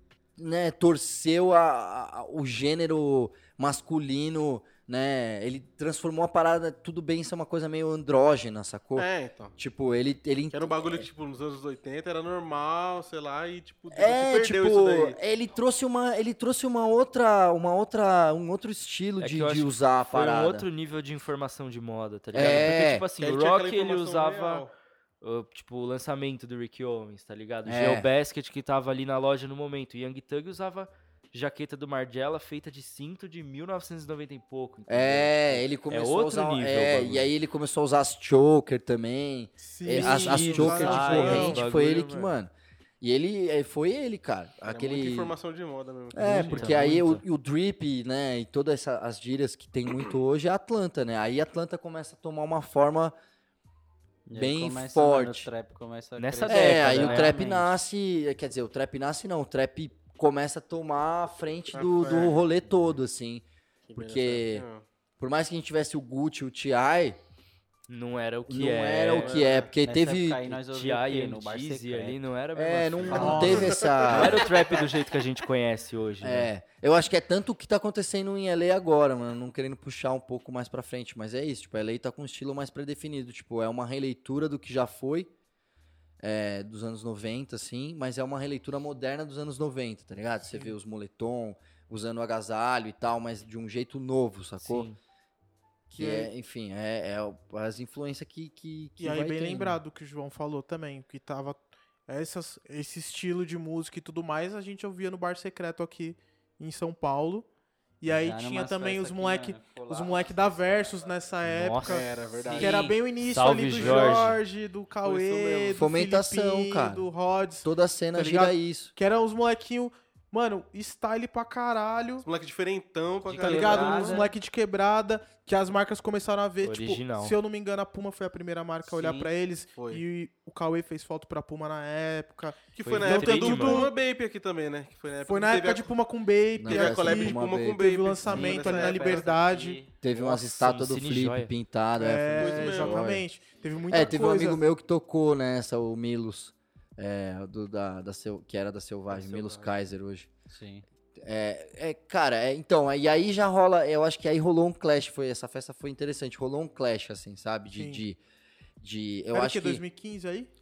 né, torceu a- a- o gênero masculino, né? Ele transformou a parada, tudo bem, isso é uma coisa meio andrógena, sacou? É, então. Tipo, ele. ele Que era um bagulho que, tipo, nos anos 80 era normal, sei lá, e, tipo, é, se perdeu tipo, isso daí. ele trouxe uma, ele trouxe uma outra, uma outra, um outro estilo É de, que eu de acho que usar a Foi parada. um outro nível de informação de moda, tá ligado? É. Porque, tipo assim, Aí o tinha aquela rock ele informação usava, real. É uh, tipo, o lançamento do Rick Owens, tá ligado? O É. Geo Basket que tava ali na loja no momento. O Young Thug usava jaqueta do Margiela feita de cinto de 1990 e pouco. entendeu? É, ele começou outro a usar, nível o é, bagulho. e aí ele começou a usar as choker também. Sim, É, as, as Sim, choker Ah, de sai, corrente, é um foi ele bagulho, que, velho. mano. E ele, é, foi ele, cara. Era aquele. muita informação de moda mesmo. É, Muita, porque aí o, muita. e o drip, né, e todas essa- as gírias que tem muito hoje é Atlanta, né? Aí Atlanta começa a tomar uma forma. E aí Bem começa, mano, forte. o trap começa a Nessa crescer. é, década, aí né? o trap Realmente. nasce, quer dizer, o trap nasce não, o trap começa a tomar a frente Ah, do, do é. rolê todo, assim. Que porque- beleza, né? Por mais que a gente tivesse o Gucci, o T.I., Não era o que não era. era o que é, porque Nessa teve... época aí nós ouvimos o T.I. quê? e no bar Dizzy secreto. ali, não era a mesma É, não, fita. não Nossa. teve Não essa... era o trap do jeito que a gente conhece hoje, né? É, eu acho que é tanto o que tá acontecendo em LA agora, mano, não querendo puxar um pouco mais pra frente, mas é isso, tipo, a LA tá com um estilo mais predefinido, tipo, é uma releitura do que já foi, é, dos anos 90, assim, mas é uma releitura moderna dos anos 90, tá ligado? Você vê os moletom, usando o agasalho e tal, mas de um jeito novo, sacou? Sim. Que é, enfim, é, é o- as influências que, que, que E aí, vai bem tendo. lembrado o que o João falou também, que tava. Essas, esse estilo de música e tudo mais, a gente ouvia no bar secreto aqui em São Paulo. E aí Já tinha numas também os festas né? que, moleque, mano, eu os colava. moleque da Versus nessa Nossa. época. Era verdade. Que era bem o início Salve, ali do Jorge. Jorge, do Cauê, mesmo. do Fomentação, Filipinho, cara. do Rods. Toda a cena Tá gira ligado? isso. Que eram os molequinhos, mano, style pra caralho. Os moleque diferentão pra Tá Tá caralho. ligado? Quebrada. Uns moleque de quebrada, que as marcas começaram a ver, Original. tipo, se eu não me engano, a Puma foi a primeira marca a olhar Sim. pra eles. Foi. E o Cauê fez foto pra Puma na época. Que Foi foi na bem época triste, do mano. Puma Bape aqui também, né? Que foi na época, Foi na que época teve de Puma com Baby. Não, a, é teve a assim, collab de Puma Puma com Bape. Bape. né, Teve o lançamento nessa ali na época. né? Liberdade. Teve umas Nossa, um estátuas do Cine Flip Joia. pintado. É, foi muito mesmo. exatamente. Teve muita É, teve um coisa. amigo meu que tocou nessa, o Milos, é, do, da, da Sel- que era da Selvagem, Da Milos Selvagem. Kaiser hoje. Sim. É, é, cara, é, então, e aí já rola, eu acho que aí rolou um clash, foi, essa festa foi interessante, rolou um clash, assim, sabe, de, Sim. de, de- eu Era o acho quê, que, 2015 aí?